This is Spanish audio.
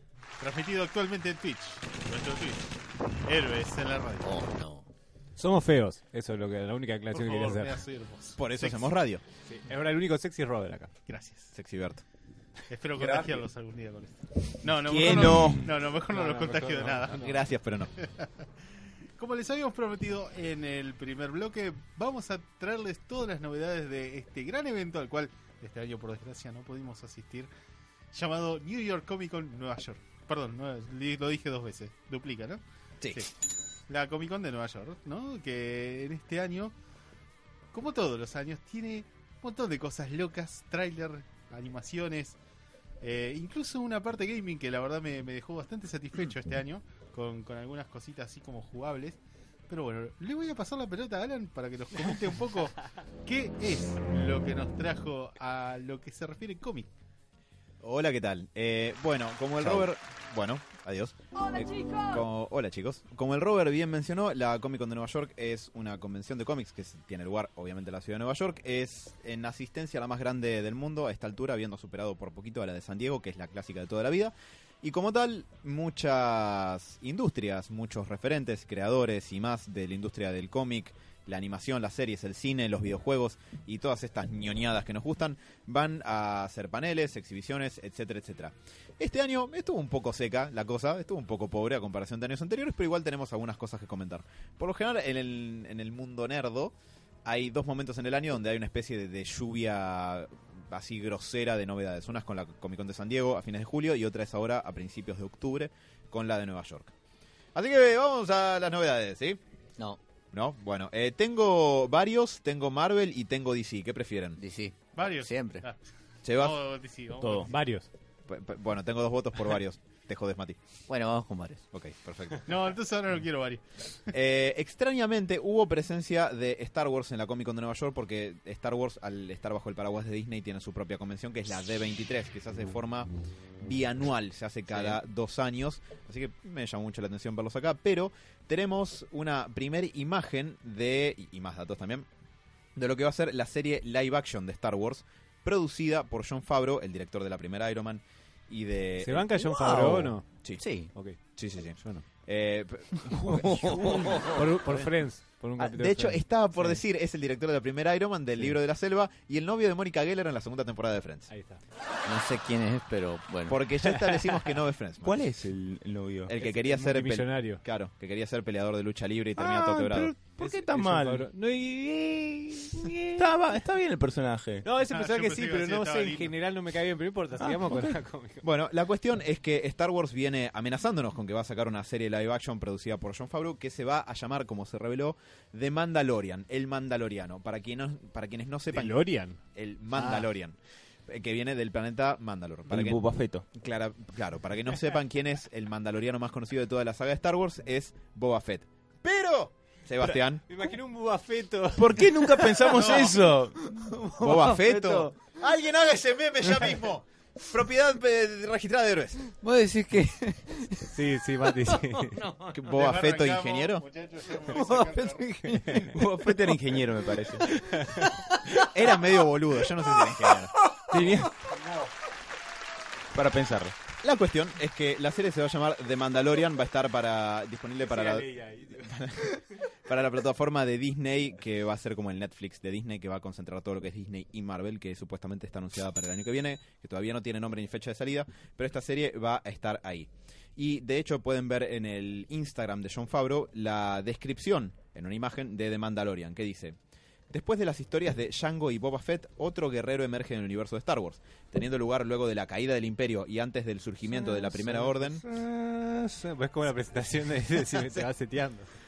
Transmitido actualmente en Twitch, nuestro Twitch, Herbes en la radio. Oh, no. Somos feos, eso es lo que la única Por aclaración que quería favor, me hacer. hace hermoso. Por eso Sexy. hacemos radio. Es ahora el único sexy es Robert acá. Gracias. Sexy Bert. Espero Gracias. contagiarlos algún día con esto. No, no, Que mejor no. No, no, mejor no, No, los no, contagio mejor de no. nada. Gracias, pero no. Como les habíamos prometido en el primer bloque, vamos a traerles todas las novedades de este gran evento al cual este año por desgracia no pudimos asistir, llamado New York Comic Con Nueva York. Perdón, no, li- lo dije dos veces, duplica, ¿no? Sí. La Comic Con de Nueva York, ¿no? Que en este año, como todos los años, tiene un montón de cosas locas, tráiler, animaciones, eh, incluso una parte gaming que la verdad me, me dejó bastante satisfecho este año, con, con algunas cositas así como jugables. Pero bueno, le voy a pasar la pelota a Alan para que nos comente un poco qué es lo que nos trajo a lo que se refiere cómic. Hola, ¿qué tal? Eh, bueno, como el Chau. Robert. Bueno, adiós. Hola Eh, chicos. Como- hola chicos. Como el Robert bien mencionó, la Comic Con de Nueva York es una convención de cómics que s- tiene lugar obviamente en la ciudad de Nueva York. Es en asistencia la más grande del mundo a esta altura, habiendo superado por poquito a la de San Diego, que es la clásica de toda la vida. Y como tal, muchas industrias, muchos referentes, creadores y más de la industria del cómic, la animación, las series, el cine, los videojuegos y todas estas ñoñadas que nos gustan, van a hacer paneles, exhibiciones, etcétera, etcétera. Este año estuvo un poco seca la cosa, estuvo un poco pobre a comparación de años anteriores, pero igual tenemos algunas cosas que comentar. Por lo general, en el, en el mundo nerdo hay dos momentos en el año donde hay una especie de, de lluvia así grosera de novedades. Una es con la Comic Con de San Diego a fines de julio y otra es ahora a principios de octubre con la de Nueva York. Así que vamos a las novedades, ¿sí? No, ¿No? Bueno, eh, tengo varios, tengo Marvel y tengo DC. ¿Qué prefieren? DC. Varios. Siempre. Ah, Sebas, vamos a- sí, vamos a- Todo. Varios. p- p- bueno, tengo dos votos por varios. Te jodes, Mati. Bueno, vamos con varios. Ok, perfecto. No, entonces ahora no quiero varios. Eh, extrañamente hubo presencia de Star Wars en la Comic Con de Nueva York porque Star Wars al estar bajo el paraguas de Disney tiene su propia convención que es la D23 que se hace de forma bianual, se hace cada dos años, así que me llamó mucho la atención verlos acá, pero tenemos una primer imagen de, y- y más datos también, de lo que va a ser la serie live action de Star Wars producida por John Favreau, el director de la primera Iron Man y de... ¿Se banca John wow. Favreau o no? Sí, Sí. Ok, sí, sí. sí. yo no. Eh, p- Por, por Friends, por un Ah, capítulo de hecho, Friends. estaba por Sí. decir, es el director de la primera Iron Man, del Sí. libro de la selva, y el novio de Mónica Geller en la segunda temporada de Friends. Ahí está. No sé quién es, pero bueno. Porque ya establecimos que no ve Friends. man. ¿Cuál es el el novio? El que quería ser pele- millonario. Claro, que quería ser peleador de lucha libre y Ah, termina todo quebrado. ¿Por qué tan mal? No, y- y- Estaba, está bien el personaje. no, ese Ah, personaje yo que pensé sí, que pero decía no estaba sé, en lindo. general no me cae bien, pero no importa, sigamos con la cómica. Bueno, la cuestión es que Star Wars viene amenazándonos con que va a sacar una serie live action producida por John Favreau que se va a llamar, como se reveló, The Mandalorian, el Mandaloriano. Para quienes, para quienes no sepan, Lorian. el Ah. Mandalorian, eh, que viene del planeta Mandalor. Para El que- Boba Fett. Clara- claro, para que no sepan quién es el mandaloriano más conocido de toda la saga de Star Wars, es Boba Fett. Pero, Sebastián, Me imagino un bubafeto. ¿Por qué nunca pensamos eso? Boba Feto. Alguien haga ese meme ya mismo. Propiedad eh, registrada de héroes. Vos decís que. Sí, sí, Mati, sí. ¿Qué, ¿Boba Feto Arrancamos, ingeniero? muchachos, ya me voy a sacar la- Boba Fett era ingeniero, me parece. Era medio boludo, yo no sé si era ingeniero. Tenía- Para pensarlo. La cuestión es que la serie se va a llamar The Mandalorian, va a estar para disponible para la, para la plataforma de Disney, que va a ser como el Netflix de Disney, que va a concentrar todo lo que es Disney y Marvel, que supuestamente está anunciada para el año que viene, que todavía no tiene nombre ni fecha de salida, pero esta serie va a estar ahí. Y de hecho pueden ver en el Instagram de John Favreau la descripción en una imagen de The Mandalorian, que dice... Después de las historias de Django y Boba Fett, otro guerrero emerge en el universo de Star Wars, teniendo lugar luego de la caída del Imperio y antes del surgimiento de la Primera Orden. Pues como la presentación de de- si me- se va seteando.